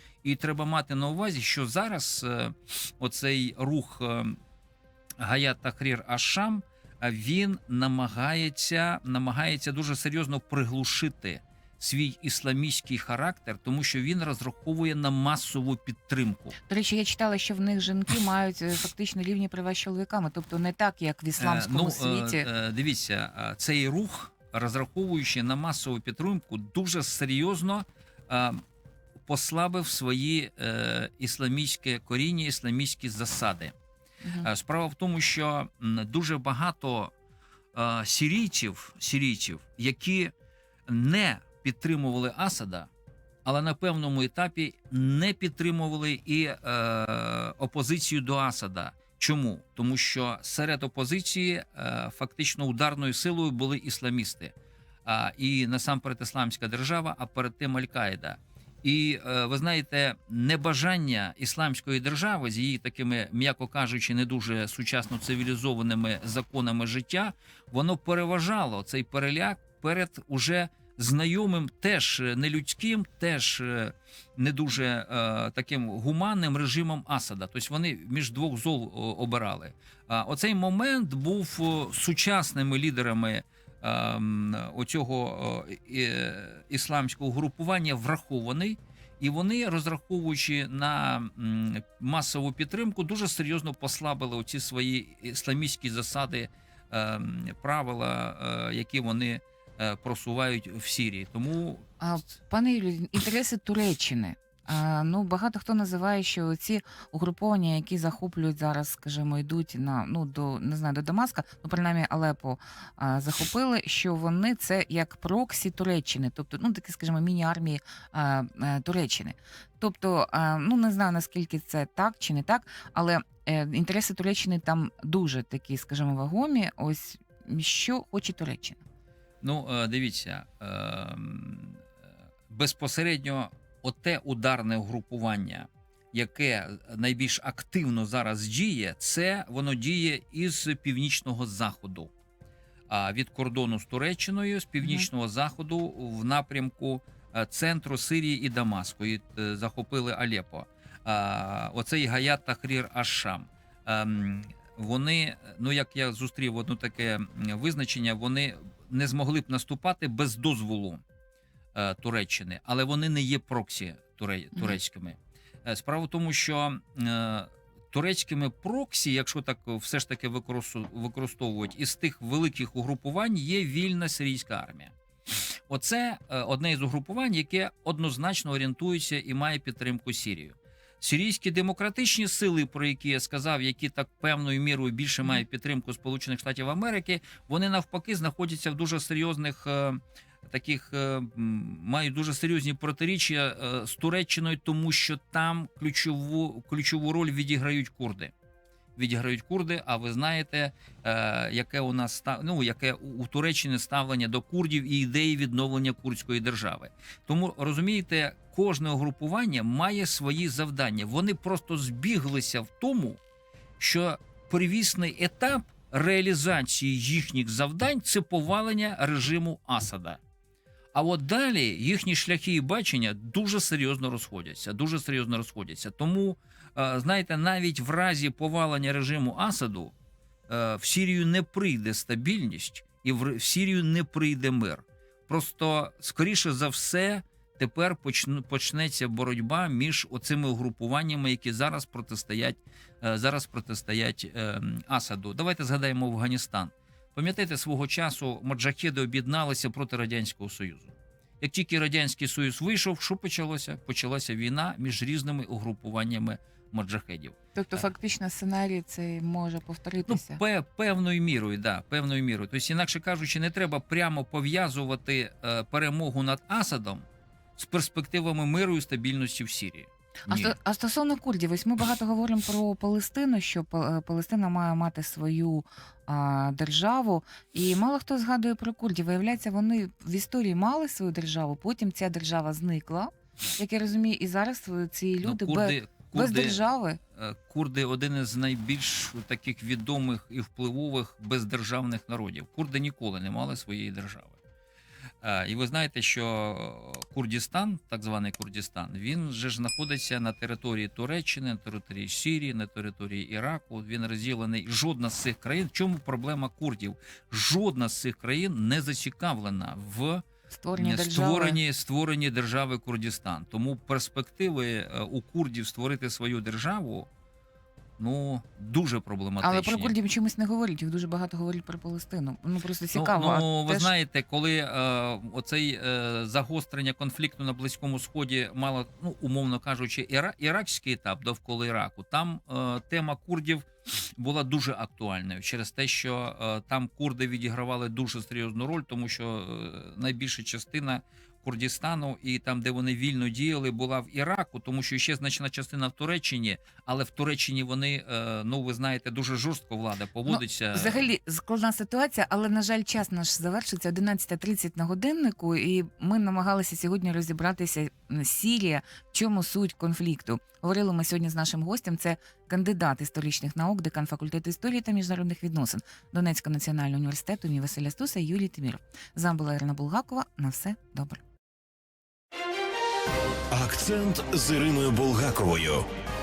І треба мати на увазі, що зараз е, оцей рух е, Гаят Тахрір Ашам е, він намагається, намагається дуже серйозно приглушити свій ісламістський характер, тому що він розраховує на масову підтримку. До речі, я читала, що в них жінки мають е, фактично рівні права з чоловіками, тобто не так, як в ісламському Е, ну, світі. е, е, дивіться, цей рух, розраховуючи на масову підтримку, дуже серйозно е, послабив свої е, коріння, ісламістські засади. Е, Справа в тому, що дуже багато е, сірійців, сірійців, які не підтримували Асада, але на певному етапі не підтримували і е, опозицію до Асада. Чому? Тому що серед опозиції е, фактично ударною силою були ісламісти, а, і насамперед ісламська держава, а перед тим Аль-Каїда. І е, ви знаєте, небажання ісламської держави з її такими, м'яко кажучи, не дуже сучасно цивілізованими законами життя, воно переважало цей переляк перед уже знайомим, теж е, нелюдським, теж е, не дуже е, таким гуманним режимом Асада. Тобто вони між двох зол обирали. А оцей момент був сучасними лідерами ем, оцього ісламського групування врахований. І вони, розраховуючи на масову підтримку, дуже серйозно послабили оці свої ісламістські засади, ем, правила, які вони е, просувають в Сірії. Тому А, пане Юрію, інтереси Туреччини. А, ну, багато хто називає, що ці угруповання, які захоплюють зараз, скажімо, йдуть на ну до не знаю до Дамаска, ну принаймні Алепо а, захопили, що вони це як проксі Туреччини, тобто ну такі, скажімо, міні-армії а, е, Туреччини. Тобто, а, ну не знаю наскільки це так чи не так, але е, інтереси Туреччини там дуже такі, скажімо, вагомі. Ось що хоче Туреччина. Ну, е, дивіться, е, м, е, безпосередньо оте ударне угрупування, яке найбільш активно зараз діє, це воно діє із північного заходу. А від кордону з Туреччиною, з північного заходу в напрямку е, центру Сирії і Дамаску. І е, захопили Алепо. Оцей Гаят Тахрір Ашам. Ем, Вони, ну як я зустрів одне таке визначення, вони не змогли б наступати без дозволу е, Туреччини, але вони не є проксі туре, турецькими. Е, Справа в тому, що е, турецькими проксі, якщо так все ж таки використовують, із тих великих угрупувань є вільна сирійська армія. Оце е, одне із угрупувань, яке однозначно орієнтується і має підтримку Сірію. Сирійські демократичні сили, про які я сказав, які так певною мірою більше мають підтримку Сполучених Штатів Америки, вони навпаки знаходяться в дуже серйозних е, таких, е, мають дуже серйозні протиріччя е, з Туреччиною, тому що там ключову ключову роль відіграють курди. Відіграють курди. А ви знаєте, е, яке у нас ну, яке у Туреччини ставлення до курдів і ідеї відновлення курдської держави. Тому розумієте, кожне угрупування має свої завдання. Вони просто збіглися в тому, що первісний етап реалізації їхніх завдань це повалення режиму Асада. А от далі їхні шляхи і бачення дуже серйозно розходяться. Дуже серйозно розходяться. Тому, знаєте, навіть в разі повалення режиму Асаду е, в Сірію не прийде стабільність і в Сірію не прийде мир. Просто скоріше за все. Тепер почнеться боротьба між оцими угрупуваннями, які зараз протистоять, е, зараз протистоять е, Асаду. Давайте згадаємо Афганістан. Пам'ятаєте, свого часу маджахеди об'єдналися проти радянського союзу. Як тільки радянський союз вийшов, що почалося? Почалася війна між різними угрупуваннями моджахедів. Тобто, фактично, сценарій цей може Ну, повторитися. пе, певною мірою, да, певною мірою. Тобто, інакше кажучи, не треба прямо пов'язувати е, перемогу над Асадом з перспективами миру і стабільності в Сирії. А, Ні. сто- а стосовно курдів, ось ми багато говоримо про Палестину, що е, Палестина має мати свою а, державу, і мало хто згадує про курдів. Виявляється, вони в історії мали свою державу, потім ця держава зникла, як я розумію, і зараз е, ці Ну, курди, без, без курди, держави. е, курди один із найбільш таких відомих і впливових бездержавних народів. Курди ніколи не мали своєї держави. Е, І ви знаєте, що Курдістан, так званий Курдістан, він же ж знаходиться на території Туреччини, на території Сирії, на території Іраку. Він розділений. Жодна з цих країн. В чому проблема курдів? Жодна з цих країн не зацікавлена в Створення держави. створені, створені держави Курдістан. Тому перспективи е, у курдів створити свою державу ну дуже проблематичні. Але про курдів чомусь не говорять. Їх дуже багато говорять про Палестину. Ну просто цікаво. Ну, ну ви теж- знаєте, коли е, оцей е, загострення конфлікту на Близькому Сході мало, ну умовно кажучи, іра, іракський етап довкола Іраку, там е, тема курдів була дуже актуальною через те, що е, там курди відігравали дуже серйозну роль, тому що е, найбільша частина. Курдістану і там, де вони вільно діяли, була в Іраку, тому що ще значна частина в Туреччині, але в Туреччині вони, е, ну ви знаєте, дуже жорстко влада поводиться. Ну, Взагалі складна ситуація, але на жаль, час наш завершиться 11.30 на годиннику, і ми намагалися сьогодні розібратися Сірія, в чому суть конфлікту. Говорили ми сьогодні з нашим гостем. Це кандидат історичних наук, декан факультету історії та міжнародних відносин Донецького національного університету імені Василя Стуса Юлій Тиміров. З вами була Ірина Булгакова. На все добре. Акцент з Іриною Булгаковою.